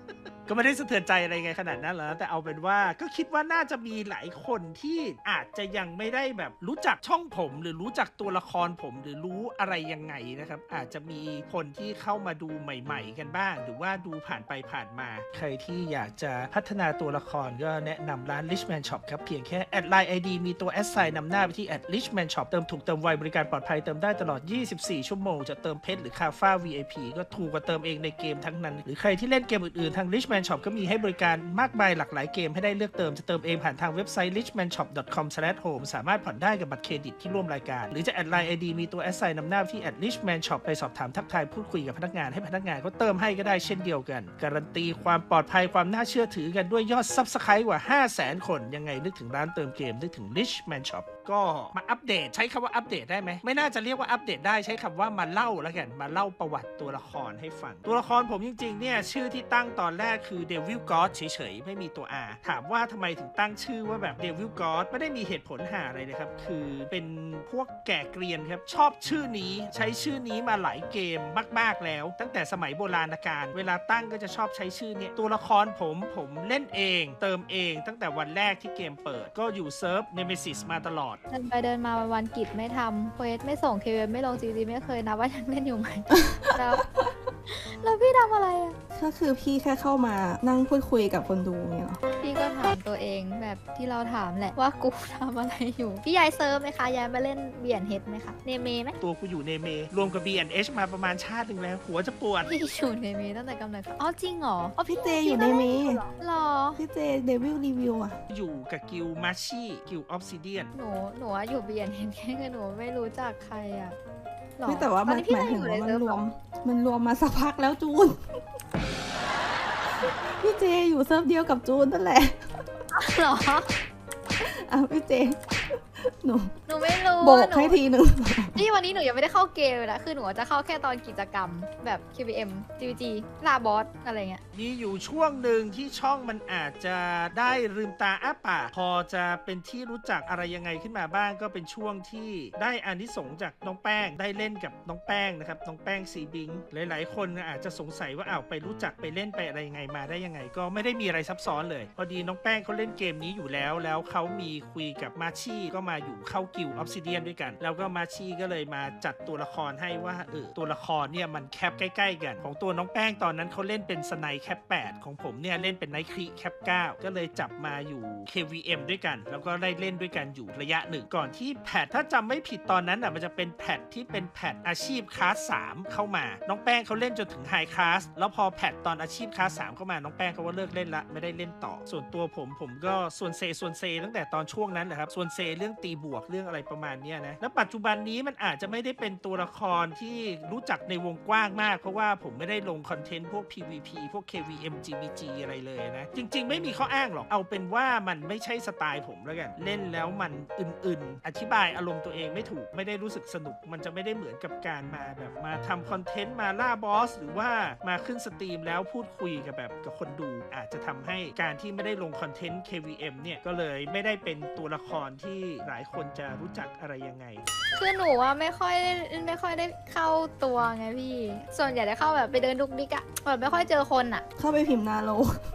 ก็ไม่ได้สะเทือนใจอะไรไงขนาดนั้นหรอกนะแต่เอาเป็นว่าก็คิดว่าน่าจะมีหลายคนที่อาจจะยังไม่ได้แบบรู้จักช่องผม หรือรู้จักตัวละครผม หรือรู้อะไรยังไงนะครับ อาจจะมีคนที่เข้ามาดูใหม่ ๆ กันบ้าง หรือว่าดูผ่านไปผ่านมา ใครที่อยากจะพัฒนาตัวละครก็แนะนำร้าน Richman Shop ครับ เพียงแค่แอดไลน์ ID มีตัวแอดไซน์นำหน้าไปที่ at Richman Shop เติมถูกเติมไวบริการปลอดภัยเติมได้ตลอด 24 ชั่วโมงจะเติมเพชรหรือคาฟ้า VIP ก็ถูกกว่าเติมเองในเกมทั้งนั้น หรือใครที่เล่นเกมอื่นๆทาง Richman Shop ก็มีให้บริการมากมายหลากหลายเกมให้ได้เลือกเติม จะเติมเองผ่านทางเว็บไซต์ richmanshop.com/home สามารถผ่อนได้กับบัตรเครดิตที่ร่วมรายการ หรือจะแอดไลน์ ID มีตัวแอดไซน์นำหน้าที่ at richman shop ไปสอบถามทักทายพูดคุยกับพนักงานให้พนักงานเขาเติมให้ก็ได้เช่นเดียวกัน การันตีความปลอดภัยความน่าเชื่อถือกันด้วยยอด Subscribe กว่า 5 0 0 0 0 0 คน ยังไงนึกถึงร้านเติมเกมนึกถึง richman shop ก็มาอัปเดตใช้คำว่าอัปเดตได้ไหมไม่น่าจะเรียกว่าอัปเดตได้ใช้คำว่ามาเล่าแล้วกันมาเล่าประวัติตัวละครให้ฟัง ตัวละครผมจริงๆเนี่ยชื่อที่ตั้งตอนแรกคือ Devil God เฉยๆ ไม่มีตัว R ถามว่าทำไมถึงตั้งชื่อว่าแบบ Devil God ไม่ได้มีเหตุผลหาอะไรเลยครับ คือเป็นพวกแก่เกรียนครับ ชอบชื่อนี้ใช้ชื่อนี้มาหลายเกมมาก ๆแล้ว ตั้งแต่สมัยโบราณกาลเวลาตั้งก็จะชอบใช้ชื่อเนี่ยตัวละครผมผมเล่นเอง เติมเองตั้งแต่วันแรกที่เกมเปิด ก็อยู่เซิร์ฟ Nemesis มาตลอดเดินไปเดินมาวันวันๆกิจไม่ทำเควสไม่ส่งเคเไม่ลงจีจีไม่เคยนะว่ายังเล่นอยู่ไหม แล้ว แล้วพี่ทำอะไรอะ ก็คือพี่แค่เข้ามานั่งพูดคุยกับคนดูเนี่ยเหรอพี่ก็ถาม ตัวเองแบบที่เราถามแหละว่ากูทำอะไรอยู่ พี่ยายเซิร์ฟไหมคะยายมาเล่นเบียนเฮดไหมคะเนเมไหมตัวกูอยู่ในเม รวมกับ B&H มาประมาณชาติหนึ่งแล้ว หัวจะปวด พี่อยู่เนเมตั้งแต่กำเนิดอ๋อจริงเหรออ๋อพี่เจอยู่ในเมหรอพี่เจเดวิลรีวิวอะอยู่กับกิลมาชีกิลออฟซิเดียนหนูหนูอะอยู่เบียนเฮดแค่คือหนูไม่รู้จักใครอะหรอไม่แต่ว่ามันตอพี่หมายถึงอยู่ในว่ามันเซิร์ฟรเหวอมมันรวมมาสักพักแล้วจูน พี่เจอยู่เซิร์ฟเดียวกับจูนนั่นแหละ เหรออะพี่เจ หนูหนูไม่รู้โบกอะนูให้ทีหนึ่งนี่วันนี้หนูยังไม่ได้เข้าเกมเลยนะคือหนูจะเข้าแค่ตอนกิจกรรมแบบ QBM GVG ลาบอสอะไรเงี้ย มีอยู่ช่วงหนึ่งที่ช่องมันอาจจะได้ลืมตาอ้าปากพอจะเป็นที่รู้จักอะไรยังไงขึ้นมาบ้างก็เป็นช่วงที่ได้อานิสงส์จากน้องแป้งได้เล่นกับน้องแป้งนะครับน้องแป้งซีบิงหลาย ๆ คนอาจจะสงสัยว่าอ้าวไปรู้จักไปเล่นไปอะไรยังไงมาได้ยังไง ก็ไม่ได้มีอะไรซับซ้อนเลย พอดีน้องแป้งเขาเล่นเกมนี้อยู่แล้ว แล้วเขามีคุยกับมาชี่ก็มาาอยู่เข้ากิลออฟซิเดียนด้วยกัน แล้วก็มาชีก็เลยมาจัดตัวละครให้ว่าเออตัวละครเนี่ยมันแคปใกล้ ๆ กัน ของตัวน้องแป้งตอนนั้นเขาเล่นเป็นสไนแคป8ของผมเนี่ยเล่นเป็นไนครีแคป9ก็เลยจับมาอยู่ KVM ด้วยกัน แล้วก็ได้เล่นด้วยกันอยู่ระยะหนึ่งก่อนที่แพทถ้าจำไม่ผิดตอนนั้นอะมันจะเป็นแพทที่เป็นแพทอาชีพคลาส3เข้ามา น้องแป้งเขาเล่นจนถึงไฮคลาสแล้วพอแพทตอนอาชีพคลาส3เข้ามาน้องแป้งเขาว่าเลิกเล่นละไม่ได้เล่นต่อ ส่วนตัวผมผมก็ส่วนเซส่วนเซตั้งแต่ตอนช่วงนั้นแหละครับส่วนเซเรื่องตีบวกเรื่องอะไรประมาณนี้นะแล้วปัจจุบันนี้มันอาจจะไม่ได้เป็นตัวละครที่รู้จักในวงกว้างมาก เพราะว่าผมไม่ได้ลงคอนเทนต์พวก PVP พวก KVM GBG อะไรเลยนะจริง ๆ ไม่มีข้ออ้างหรอกเอาเป็นว่ามันไม่ใช่สไตล์ผมแล้วกันเล่นแล้วมันอื่นๆ อธิบายอารมณ์ตัวเองไม่ถูกไม่ได้รู้สึกสนุก มันจะไม่ได้เหมือนกับการมาแบบมาทำคอนเทนต์มาล่าบอสหรือว่ามาขึ้นสตรีมแล้วพูดคุยกับแบบกับคนดู อาจจะทำให้การที่ไม่ได้ลงคอนเทนต์ KVM เนี่ยก็เลยไม่ได้เป็นตัวละครที่ลายคนจะรู้จักอะไรยังไง คือหนูว่าไม่ค่อยได้ไม่ค่อยได้เข้าตัวไงพี่ ส่วนใหญ่จะเข้าแบบไปเดินดุกดิกอะแบบไม่ค่อยเจอคนอะเข้าไปพิมพ์นาโล